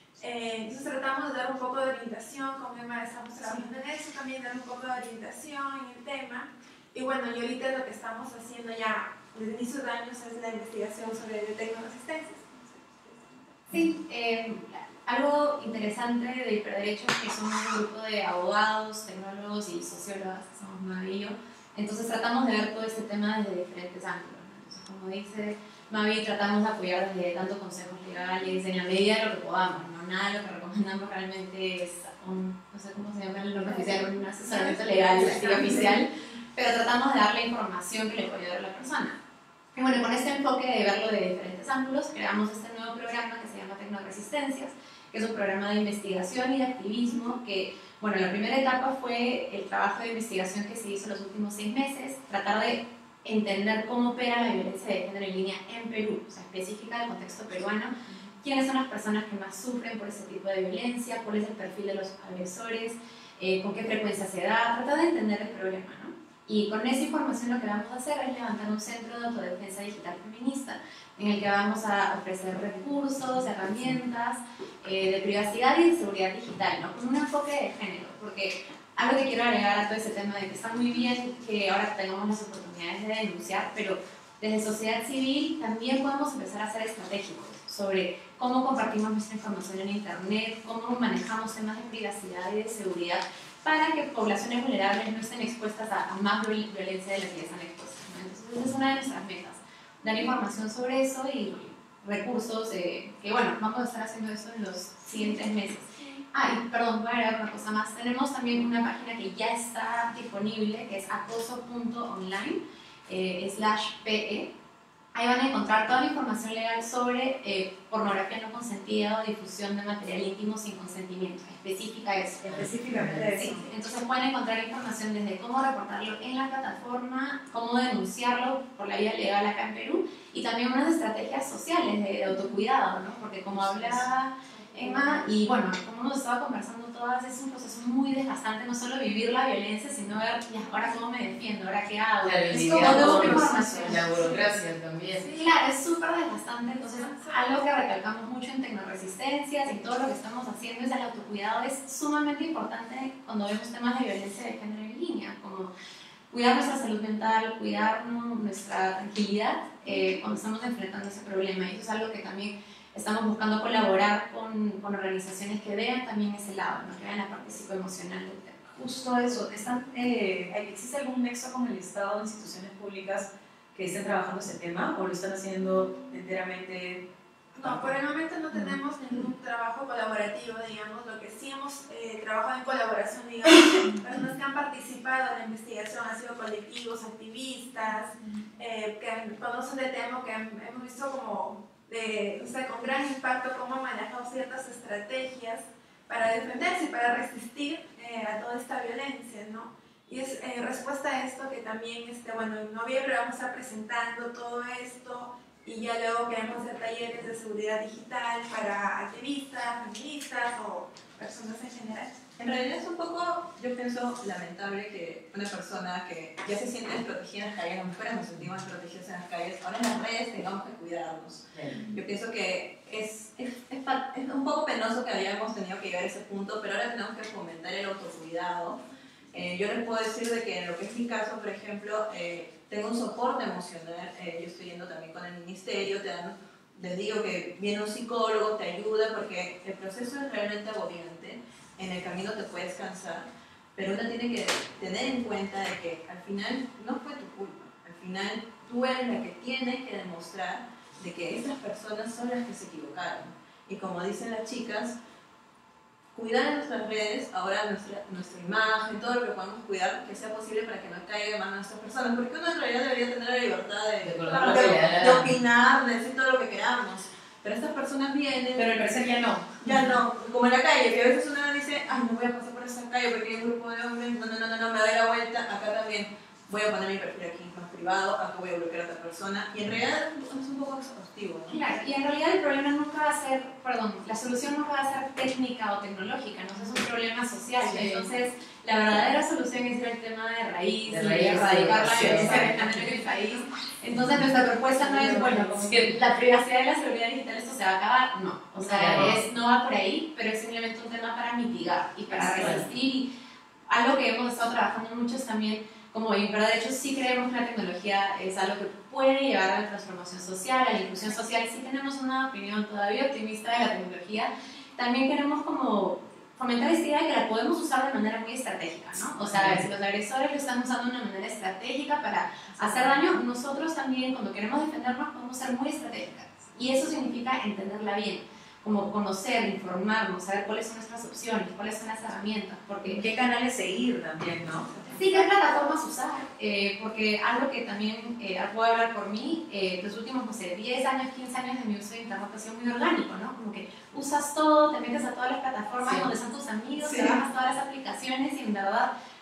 Eh, entonces tratamos de dar un poco de orientación, con Emma estamos trabajando en eso, también dar un poco de orientación en el tema. Y bueno, y ahorita lo que estamos haciendo ya desde inicios de años es la investigación sobre tecnoresistencias. Sí, eh, algo interesante de hiperderecho es que somos un grupo de abogados, tecnólogos y sociólogas, que somos Mavi y yo. Entonces tratamos de ver todo este tema desde diferentes ángulos. ¿no? Entonces, como dice Mavi, tratamos de apoyar desde tanto consejos legales, en la medida de lo que podamos. ¿no? Nada de lo que recomendamos realmente es un, no sé cómo se llama el nombre oficial, un asesoramiento legal así oficial, pero tratamos de darle información que le puede ayudar a la persona. Y bueno, con este enfoque de verlo de diferentes ángulos, creamos este nuevo programa que se llama Tecnoresistencias, que es un programa de investigación y de activismo que, bueno, la primera etapa fue el trabajo de investigación que se hizo los últimos seis meses, tratar de entender cómo opera la violencia de género en línea en Perú, o sea, específica del contexto peruano, quiénes son las personas que más sufren por ese tipo de violencia, cuál es el perfil de los agresores, eh, con qué frecuencia se da, tratar de entender el problema, ¿no? Y con esa información lo que vamos a hacer es levantar un centro de autodefensa digital feminista en el que vamos a ofrecer recursos, herramientas eh, de privacidad y de seguridad digital, ¿no? con un enfoque de género, porque algo que quiero agregar a todo ese tema de que está muy bien que ahora tengamos las oportunidades de denunciar, pero desde sociedad civil también podemos empezar a ser estratégicos sobre cómo compartimos nuestra información en Internet, cómo manejamos temas de privacidad y de seguridad para que poblaciones vulnerables no estén expuestas a, más violencia de la que están expuestas. Entonces, esa es una de nuestras metas, dar información sobre eso y recursos, que bueno, vamos a estar haciendo eso en los siguientes meses. Ah, y perdón, voy a agregar una cosa más. Tenemos también una página que ya está disponible, que es acoso.online, eh, slash PE, Ahí van a encontrar toda la información legal sobre eh, pornografía no consentida o difusión de material íntimo sin consentimiento. Específica eso. Específicamente Sí, entonces pueden encontrar información desde cómo reportarlo en la plataforma, cómo denunciarlo por la vía legal acá en Perú y también unas estrategias sociales de, de autocuidado, ¿no? Porque como hablaba Emma, y bueno, como hemos estado conversando todas, es un proceso muy desgastante, no solo vivir la violencia, sino ver, y ahora cómo me defiendo, ahora qué hago. La es como información. La burocracia también. Claro, es súper desgastante, entonces algo que recalcamos mucho en Tecnoresistencias y todo lo que estamos haciendo es el autocuidado, es sumamente importante cuando vemos temas de violencia de género en línea, como cuidar nuestra salud mental, cuidar nuestra tranquilidad eh, cuando estamos enfrentando ese problema. Y eso es algo que también estamos buscando colaborar con, con organizaciones que vean también ese lado, ¿no? que vean la parte psicoemocional del tema. Justo eso. ¿Están, eh, ¿Existe algún nexo con el Estado o instituciones públicas que estén trabajando ese tema o lo están haciendo enteramente? No, por el momento no tenemos ningún trabajo colaborativo, digamos. Lo que sí hemos eh, trabajado en colaboración, digamos, personas que han participado en la investigación han sido colectivos, activistas, eh, que conocen el tema, que hemos visto como, de, o sea, con gran impacto cómo han manejado ciertas estrategias para defenderse y para resistir eh, a toda esta violencia, ¿no? Y es en respuesta a esto que también, este, bueno, en noviembre vamos a estar presentando todo esto y ya luego queremos hacer talleres de seguridad digital para activistas, feministas o personas en general. En realidad es un poco, yo pienso, lamentable que una persona que ya se siente desprotegida en las calles, las mujeres nos sentimos desprotegidas en las calles, ahora en las redes tengamos que cuidarnos. Yo pienso que es, es, es, es un poco penoso que hayamos tenido que llegar a ese punto, pero ahora tenemos que fomentar el autocuidado. Eh, yo les puedo decir de que en lo que es mi caso, por ejemplo, eh, tengo un soporte emocional, eh, yo estoy yendo también con el ministerio, te dan, les digo que viene un psicólogo, te ayuda, porque el proceso es realmente agobiante, en el camino te puedes cansar, pero uno tiene que tener en cuenta de que al final no fue tu culpa, al final tú eres la que tienes que demostrar de que estas personas son las que se equivocaron. Y como dicen las chicas, cuidar nuestras redes, ahora nuestra, nuestra imagen, todo lo que podamos cuidar, que sea posible para que no caiga más a nuestras personas, porque uno en realidad debería tener la libertad de, De de, de opinar, de decir todo lo que queramos. Pero estas personas vienen, Pero al parecer ya no. ya no, como en la calle, que a veces uno dice, ay, no voy a pasar por esa calle porque hay un grupo de hombres, no, no, no, no, no, me doy la vuelta, acá también. Voy a poner mi perfil aquí privado, acá voy a bloquear a otra persona, y en realidad es un poco exhaustivo, ¿no? Claro, y en realidad el problema nunca va a ser, perdón, la solución nunca va a ser técnica o tecnológica, ¿no? es un problema social. Sí. Entonces, la verdadera solución es ir al tema de raíz, De y raíz, erradicar la violencia en el país. Entonces, nuestra propuesta no es, bueno, como que la privacidad y la seguridad digital esto se va a acabar, no. O sea, No. es, no va por ahí, pero es simplemente un tema para mitigar y para resistir. Y algo que hemos estado trabajando mucho es también como pero de hecho sí creemos que la tecnología es algo que puede llevar a la transformación social, a la inclusión social. Sí tenemos una opinión todavía optimista de la tecnología. También queremos como fomentar esta idea de que la podemos usar de manera muy estratégica, ¿no? O sea, si los agresores lo están usando de una manera estratégica para hacer daño, nosotros también cuando queremos defendernos podemos ser muy estratégicas. Y eso significa entenderla bien. como conocer, informarnos, saber cuáles son nuestras opciones, cuáles son las herramientas, porque ¿Qué canales seguir también, no? Sí, qué plataformas usar, eh, porque algo que también eh, puedo hablar por mí, eh, los últimos, no sé, 10 años, 15 años de mi uso de internet ha sido muy orgánico, ¿no? Como que usas todo, te metes a todas las plataformas Sí. donde están tus amigos, Sí. te bajas todas las aplicaciones y en verdad,